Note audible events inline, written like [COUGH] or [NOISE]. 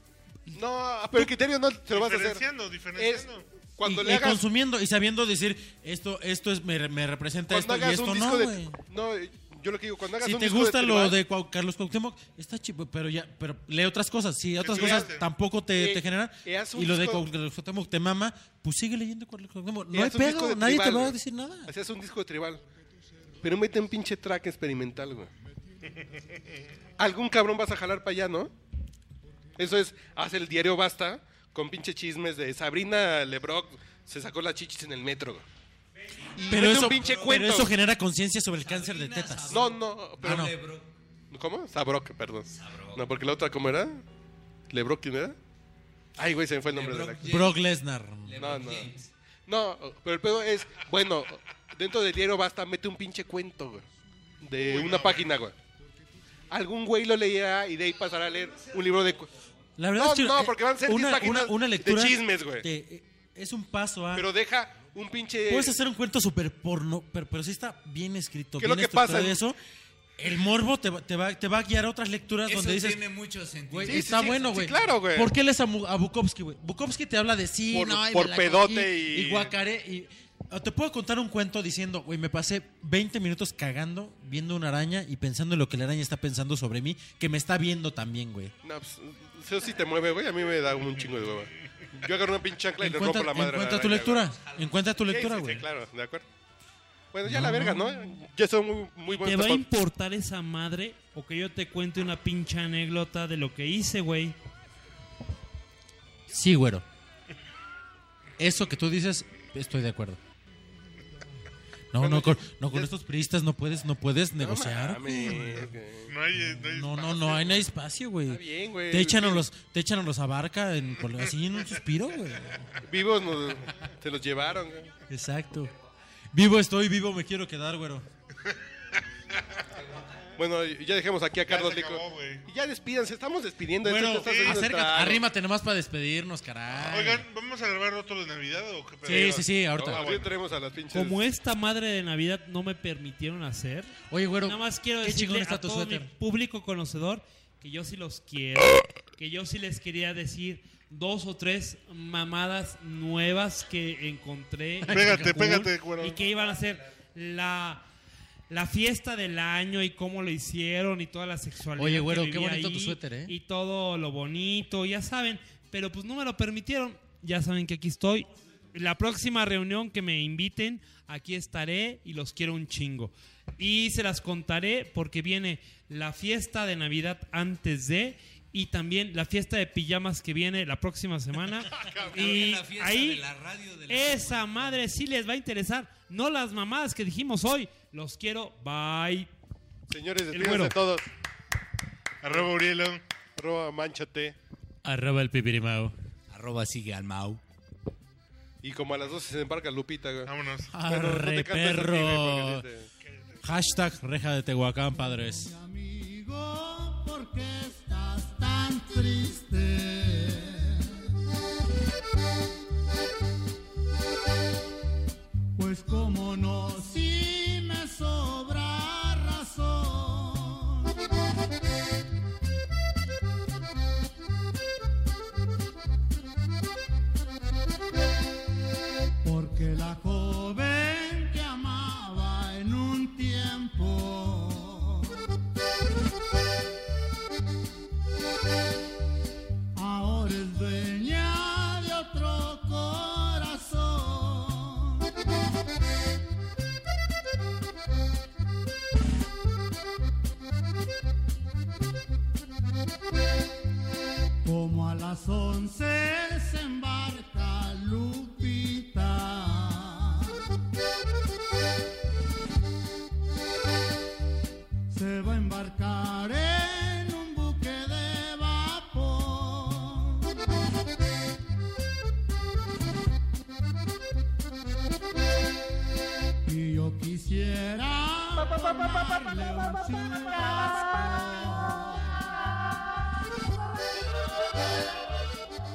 No, pero el criterio no se lo vas a hacer. Diferenciando, Es diferenciando. cuando y, le y hagas, consumiendo y sabiendo decir esto esto es me, me representa cuando esto y hagas esto un no, disco güey. de... No, eh, yo lo que digo, cuando hagas Si un te disco gusta lo tribal, de Cuau- Carlos Cuauhtémoc, está chido, pero ya pero lee otras cosas. Si otras estudiaste. cosas tampoco te, Eh, te generan eh, haz un y lo de disco- Cuau- Carlos Cuauhtémoc te mama, pues sigue leyendo Carlos Cuauhtémoc. eh, No hay haz un disco pedo, de nadie te tribal, va a güey. decir nada. Hacías un disco de tribal. Pero mete un pinche track experimental, güey. Algún cabrón vas a jalar para allá, ¿no? Eso es, hace el diario Basta con pinche chismes de Sabrina Lebrock se sacó las chichis en el metro. Y Pero mete eso, un pinche pero cuento. eso genera conciencia sobre el cáncer de tetas. No, no, pero... Ah, no. ¿Cómo? Sabrock, perdón. No, porque la otra, ¿cómo era? ¿Lebrock quién era? Ay, güey, se me fue el nombre Lebrock de Brock Lesnar. la... No, no. No, pero el pedo es, bueno, dentro del diario Basta mete un pinche cuento, güey. De una página, güey. Algún güey lo leerá y de ahí pasará a leer un libro de... cu- La verdad No, es que no, eh, porque van a ser una, 10 páginas una- una de lectura chismes, güey. te- eh, es un paso a. Pero eh, deja un pinche... Puedes hacer un cuento súper porno, pero, pero sí está bien escrito, ¿Qué es bien lo que estructurado pasa? y eso. El morbo te va, te va- te va a guiar a otras lecturas Eso donde dices, tiene mucho sentido. güey, Sí, sí, está sí, bueno, sí, güey. claro, güey. ¿Por qué lees a, Mu- a Bukowski, güey? Bukowski te habla de sí, Por- no, y me por la pedote cogí, y- Y guacaré, y... o Te puedo contar un cuento diciendo, güey, me pasé 20 minutos cagando, viendo una araña y pensando en lo que la araña está pensando sobre mí, que me está viendo también, güey. No, pues, eso sí te mueve, güey. A mí me da un chingo de hueva. Yo agarro una pinche chancla y le rompo Encuentra, la madre. a la encuentra tu araña, güey. lectura, encuentra tu lectura, Sí, sí, sí, güey. claro, de acuerdo. Bueno, ya la verga, ¿no? Ya son muy, muy ¿Te buenos. va a por- importar esa madre o que yo te cuente una pinche anécdota de lo que hice, güey? Sí, güero. Eso que tú dices, estoy de acuerdo. No, Bueno, no, con, ya- no, con ya- estos priistas no puedes, no puedes No negociar. mames, güey. No hay, no hay No, no, espacio. no, hay no hay espacio, Está güey. bien, güey. Te echan a los, te echan a los abarca en- por- así en un suspiro, güey. Vivos nos, se los llevaron. güey. Exacto. Vivo estoy, vivo me quiero quedar, güero. Bueno, ya dejemos aquí a Ya Carlos se Lico. acabó, güey. Y ya despídanse, estamos despidiendo. Bueno, entonces estás haciendo el acércate, trago. arrímate nomás para despedirnos, caray. Oigan, ¿vamos a grabar otro de Navidad o qué pedo? Sí, sí, sí, No, ahorita. ahorita entraremos a las pinches. Como esta madre de Navidad no me permitieron hacer. Oye, güero, Nada más quiero qué chingón decirle está a tu todo mi suéter. público conocedor que yo sí los quiero, que yo sí les quería decir dos o tres mamadas nuevas que encontré. en Pégate, Cancún pégate, güero. Y que iban a ser la, la fiesta del año y cómo lo hicieron y toda la sexualidad. Oye, que güero, qué vivía bonito ahí, tu suéter, ¿eh? Y todo lo bonito, ya saben. Pero pues no me lo permitieron. Ya saben que aquí estoy. La próxima reunión que me inviten, aquí estaré y los quiero un chingo. Y se las contaré porque viene la fiesta de Navidad antes de y también la fiesta de pijamas que viene la próxima [LAUGHS] semana. y Ah, la fiesta ahí de la radio de la esa madre sí les va a interesar. No las mamadas que dijimos hoy. Los quiero. Bye. Señores, güero. despídanse a todos. Arroba Urielo. Arroba, manchate. Arroba el pipirimao. Arroba sigue al Mau. Y como a las 12 se embarca Lupita. güey. Vámonos. Bueno, no te Arre, cantes el tigre, perro. porque dice- Hashtag reja de Tehuacán, padres. Amigo, ¿por qué estás tan triste? Pues como no, si me sobra razón. Porque la joven que amaba en un tiempo ahora es dueña de otro corazón. Como a las once se embarca Lupita. Se va a embarcar en un buque de vapor. Y yo quisiera tomarle un